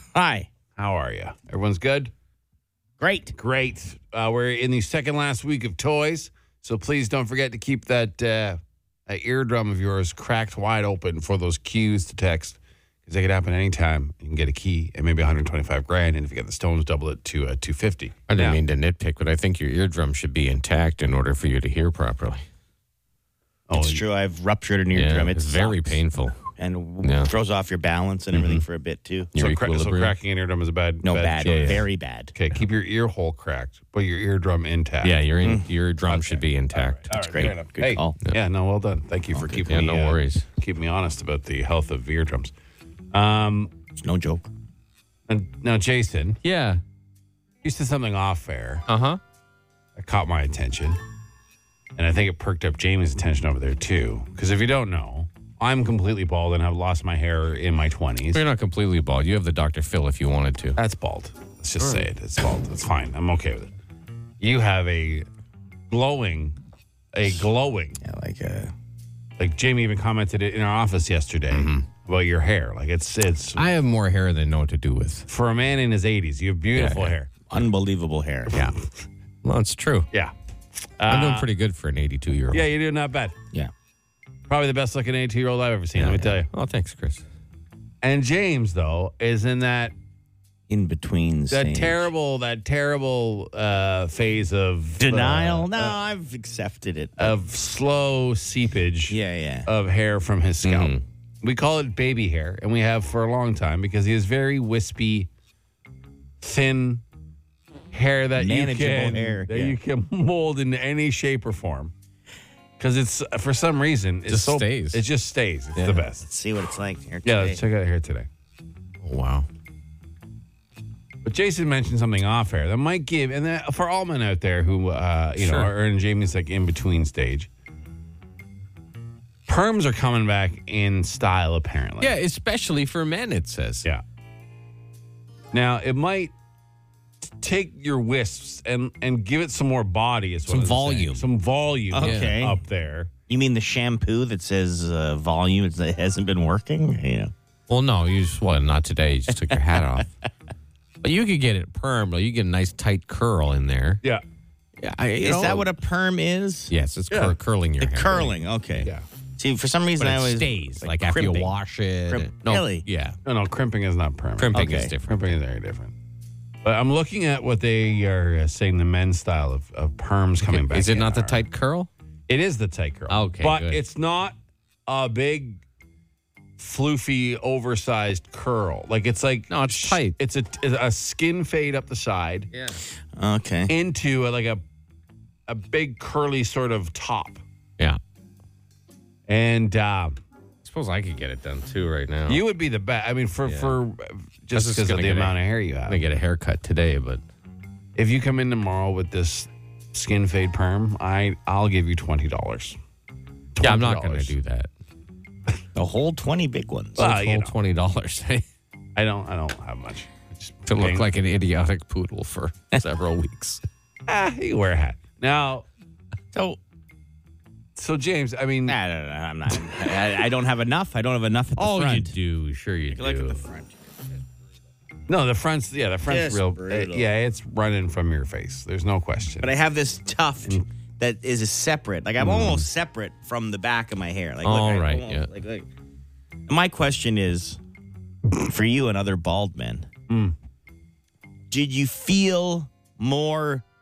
Hi. How are you? Everyone's good? Great. Great. Uh, we're in the second last week of toys, so please don't forget to keep that, uh, that eardrum of yours cracked wide open for those cues to text because they could happen anytime. You can get a key and maybe 125 grand, and if you get the stones, double it to uh, 250. I didn't Now- mean to nitpick, but I think your eardrum should be intact in order for you to hear properly. Oh, It's true. I've ruptured an eardrum. Yeah, it it's very sucks. painful. and w- Yeah. throws off your balance and everything for a bit too. Your so, cra- so equilibrium. cracking an eardrum is a bad No bad, choice. very bad. Okay, keep your ear hole cracked, but your eardrum intact. Yeah, your in, your eardrum should be intact. That's great. Good hey, call. Yeah, no, well done. Thank you for keeping Yeah, me, no uh, worries. keeping me honest about the health of eardrums. Um, It's no joke. and now Jason, Yeah. you said something off air Uh huh. that caught my attention, and I think it perked up Jamie's attention over there too. Because if you don't know, I'm completely bald and have lost my hair in my twenties. You're not completely bald. You have the Dr. Phil if you wanted to. That's bald. Let's just say it. It's bald. It's fine. I'm okay with it. You have a glowing, a glowing Yeah, like uh, like Jamie even commented it in our office yesterday Mm-hmm. about your hair. Like it's it's I have more hair than know what to do with. for a man in his eighties, you have beautiful hair. unbelievable hair. Yeah, Well, it's true. Yeah. I'm doing pretty good for an 82 year old. Yeah, you do not bad. yeah. Probably the best looking eighty year old I've ever seen, let me tell you. Oh, thanks, Chris. And James though is in that In between that stage. terrible that terrible uh phase of denial. no, I've accepted it. uh, of slow seepage yeah, Mm-hmm. yeah. of hair from his scalp. We call it baby hair, and we have for a long time because he has very wispy, thin hair that Manageable you can, hair, that yeah. you can mold into any shape or form. Because it's for some reason it Just stays. It just stays. It's the best. Let's see what it's like here Yeah, today. let's check out hair today. Wow. But Jason mentioned something off air that might give, and that, for all men out there who uh, you know Sure. are in Jamie's like in between stage. Perms are coming back in style, apparently. Yeah, especially for men, it says. Yeah. Now it might t- take your wisps and and give it some more body. Is what Some I'm saying. volume. Some volume. Okay. Up there. you mean the shampoo that says uh, volume it's- that hasn't been working? Yeah. Well, no, you just, well, not today. You just took your hat off. But you could get it perm, like you get a nice tight curl in there. Yeah. Yeah, I, Is that what a perm is? Yes, it's Yeah. cur- curling your The hair. curling. Okay. Yeah. See, for some reason But I it always stays. Like, after you crimping. wash it. Crimp- no, Really? Yeah. No, no. Crimping is not permanent. Crimping Okay. is different. Crimping is very different. But I'm looking at what they are uh, saying the men's style of, of perms coming back. Is it in not the are. tight curl? It is the tight curl. Okay, But good. it's not a big floofy oversized curl. Like it's like No, it's sh- tight. It's a a skin fade up the side. Yeah. Okay. into a, like a a big curly sort of top. Yeah. And uh, I suppose I could get it done too right now. you would be the best. I mean, for for uh, just just because of gonna the get a- amount of hair you I'm have. going to get a haircut today, but If you come in tomorrow with this skin fade perm, I I'll give you twenty dollars. yeah, I'm not going to $20. do that. The whole twenty big ones. Well, It's you whole know. twenty dollars to I don't I don't have much. Just look paying- like an idiotic poodle for several weeks. ah, you wear a hat now. so So James, I mean, Nah, no, no, no, I'm not. I, I don't have enough. I don't have enough at the Oh, you front. do. Sure, you do. front. no, the front's yeah, the front's Just real. uh, brutal. yeah, it's running from your face. There's no question. But I have this tuft Mm. that is a separate. Like I'm almost separate from the back of my hair. Like, All look, I right, almost- yeah. Like, look. My question is, for you and other bald men, Mm. did you feel more